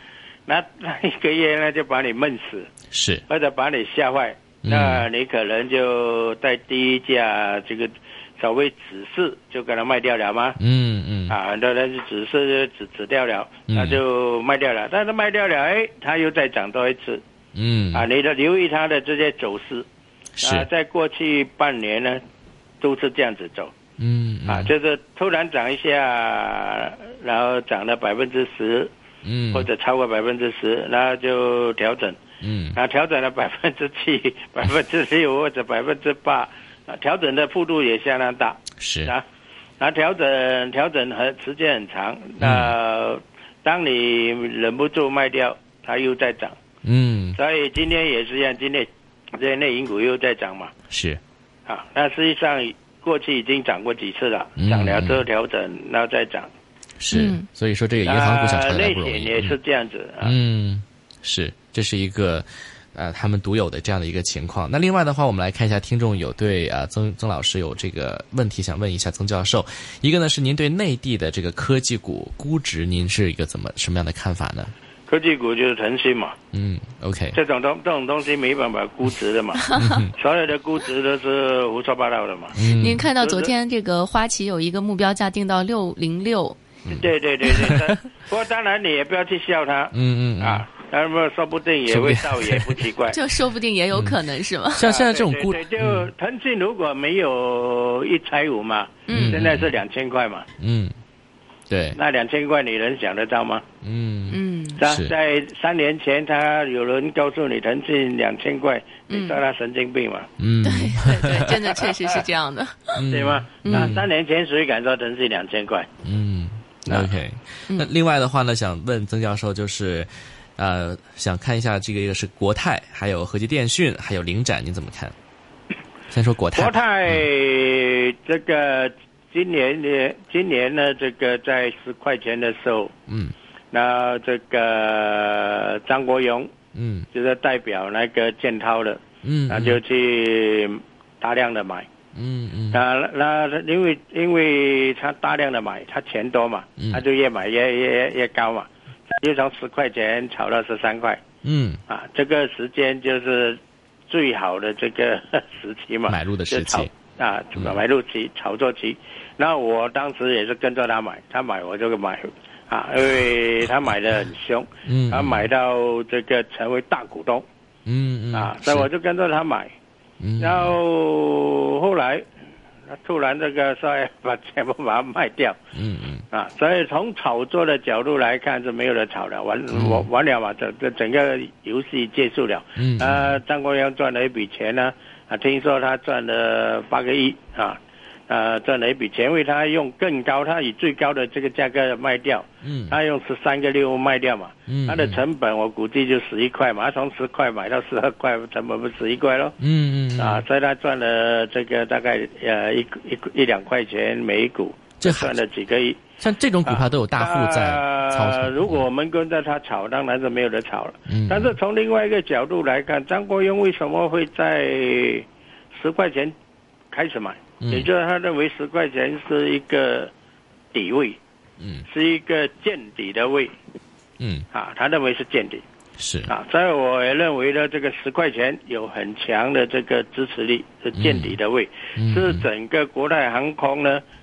那那一个月呢就把你闷死，是，或者把你吓坏，嗯那你可能就在低价这个所谓指示就给它卖掉了吗？嗯嗯，啊，很多人就只是只只掉了，嗯那就卖掉了，但是卖掉了，哎，它又再涨多一次，啊，嗯，你的留意它的这些走势。啊，是，在过去半年呢，都是这样子走嗯啊，嗯就是突然涨一下，然后涨了百分之十嗯，或者超过百分之十，然后就调整，嗯啊，调整了百分之七、 百分之六或者百分之八，啊，调整的幅度也相当大是，啊，啊，调整调整很时间很长，嗯那、当你忍不住卖掉，它又在涨，嗯所以今天也是一样，今天这些内银股又在涨嘛。是，啊，那实际上过去已经涨过几次了嗯，涨了之后调整，然后再涨。是嗯，所以说这个银行股想啊炒起来内不容嗯险易，也是这样子啊。嗯，是，这是一个呃他们独有的这样的一个情况。那另外的话，我们来看一下听众有对呃曾曾老师有这个问题想问一下曾教授，一个呢是您对内地的这个科技股估值，您是一个怎么什么样的看法呢？科技股就是腾讯嘛，嗯，OK，这种东这种东西没办法估 值的嘛，所有的估值都是胡说八道的嘛。嗯您看到昨天这个花旗有一个目标价定到六零六，嗯对对对 对，但不过当然你也不要去笑他，嗯嗯嗯啊，那么说不定也会到，也不奇 怪。啊这说不定也有可能是吗？像现在这种对估，嗯对对就腾讯如果没有一拆五嘛，嗯现在是两千块嘛，嗯，对，那两千块你能想得到吗？嗯嗯， 在是在三年前，他有人告诉你腾讯两千块，嗯你说他神经病嘛，嗯，对对，真的确实是这样的。嗯对吗？那三年前谁敢说腾讯两千块？嗯，OK。那啊嗯另外的话呢，想问曾教授就是，呃，想看一下这个一个是国泰，还有和记电讯，还有领展，您怎么看？先说国泰吧。国泰这个今年的今年呢，这个在十块钱的时候，嗯那这个张国荣嗯就是代表那个建滔的，嗯，那啊就去大量的买。嗯嗯那那因为因为他大量的买，他钱多嘛嗯，他就越买越越越高嘛，就从十块钱炒到十三块嗯啊，这个时间就是最好的这个 时期嘛，买入的时期嗯就炒啊，买入期、炒作期。那我当时也是跟着他买，他买我就买啊，因为 他买的很凶，嗯，他啊买到这个成为大股东嗯嗯啊，所以我就跟着他买。嗯然后后来，他突然这个说哎把全部把它卖掉嗯嗯啊，所以从炒作的角度来看是没有得炒了，完完完了嘛，整整整个游戏结束了。嗯啊，张国阳赚了一笔钱呢，啊，听说他赚了八个亿啊，啊，赚了一笔钱，因为他用更高，他以最高的这个价格卖掉，嗯他用十三个六卖掉嘛，嗯他的成本我估计就十一块嘛，他从十块买到十二块，成本不十一块咯。嗯嗯啊，，所以他赚了这个大概呃一一一两块钱每一 股，这还赚了几个亿。像这种股票都有大户在操呃作。如果我们跟着他炒，当然是没有得炒了。嗯但是从另外一个角度来看，张国荣为什么会在十块钱开始买？嗯也就是他认为十块钱是一个底位，嗯是一个见底的位嗯啊，他认为是见底是啊。所以我也认为呢，这个十块钱有很强的这个支持力，是见底的位。嗯是整个国泰航空呢，